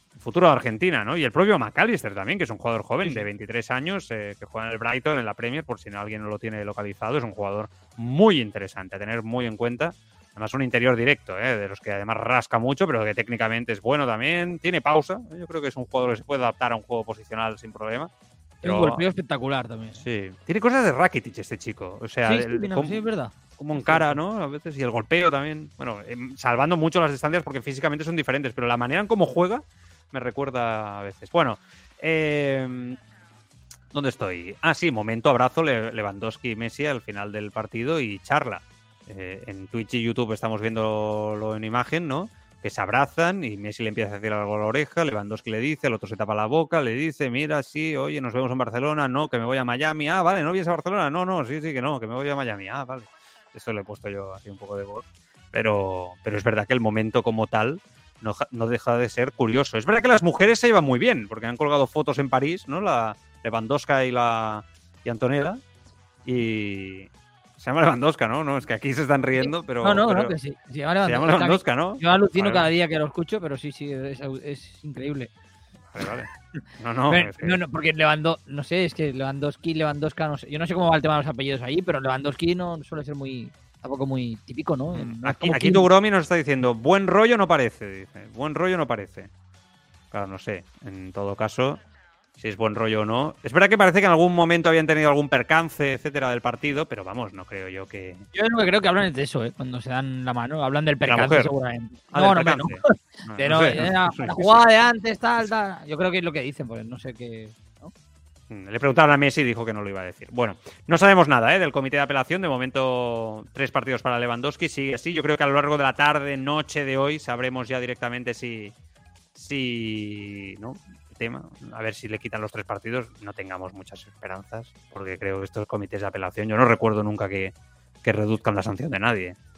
El futuro de Argentina, ¿no? Y el propio McAllister también, que es un jugador joven de 23 años, eh, que juega en el Brighton, en la Premier, por si no alguien no lo tiene localizado. Es un jugador muy interesante a tener muy en cuenta. Además, un interior directo, ¿eh? de los que además rasca mucho, pero que técnicamente es bueno también. Tiene pausa. Yo creo que es un jugador que se puede adaptar a un juego posicional sin problema. Es un Pero- golpeo espectacular también. Sí. Tiene cosas de Rakitic este chico. O sea, Sí, el- sí, es verdad. como encara, ¿no? A veces, y el golpeo también. Bueno, em, salvando mucho las distancias porque físicamente son diferentes, pero la manera en cómo juega me recuerda a veces. Bueno, eh, ¿dónde estoy? Ah, sí, momento abrazo Le- Lewandowski y Messi al final del partido y charla. Eh, en Twitch y YouTube estamos viéndolo en imagen, ¿no? Que se abrazan y Messi le empieza a decir algo a la oreja, Lewandowski le dice, el otro se tapa la boca, le dice, mira, sí, oye, nos vemos en Barcelona, no, que me voy a Miami, ah, vale, no vienes a Barcelona, no, no, sí, sí, que no, que me voy a Miami, ah, vale. Esto le he puesto yo así un poco de voz. Pero, pero es verdad que el momento como tal no, ja- no deja de ser curioso. Es verdad que las mujeres se llevan muy bien, porque han colgado fotos en París, ¿no? La Lewandowska y la y Antonella. Y se llama Lewandowska, ¿no? No, es que aquí se están riendo, pero. no, no, pero no, que sí. Se llama Lewandowski. ¿no? Yo alucino Vale, cada día que lo escucho, pero sí, sí, es, es increíble. Vale, vale. No, no. Pero- es que- no, no, porque Lewandowski, no sé, es que Lewandowski, Lewandowski, no sé, yo no sé cómo va el tema de los apellidos ahí, pero Lewandowski no suele ser muy, tampoco muy típico, ¿no? Mm, Aquí, aquí tu Gromi nos está diciendo, buen rollo no parece, dice. Buen rollo no parece. Claro, no sé. En todo caso, si es buen rollo o no. Es verdad que parece que en algún momento habían tenido algún percance, etcétera, del partido, pero vamos, no creo yo que. Yo lo que creo que hablan es de eso, ¿eh? Cuando se dan la mano, hablan del percance seguramente. Ah, no, del no, no, percance. No, sé, eh, la, jugada de antes, tal, tal. Yo creo que es lo que dicen, pues no sé qué. Mm, Le preguntaron a Messi y dijo que no lo iba a decir. Bueno, no sabemos nada ¿eh? del comité de apelación. De momento, tres partidos para Lewandowski. Sigue así. Yo creo que a lo largo de la tarde, noche de hoy, sabremos ya directamente si. Si. ¿No? Tema. A ver si le quitan los tres partidos. No tengamos muchas esperanzas. Porque creo que estos comités de apelación. Yo no recuerdo nunca que, que reduzcan la sanción de nadie.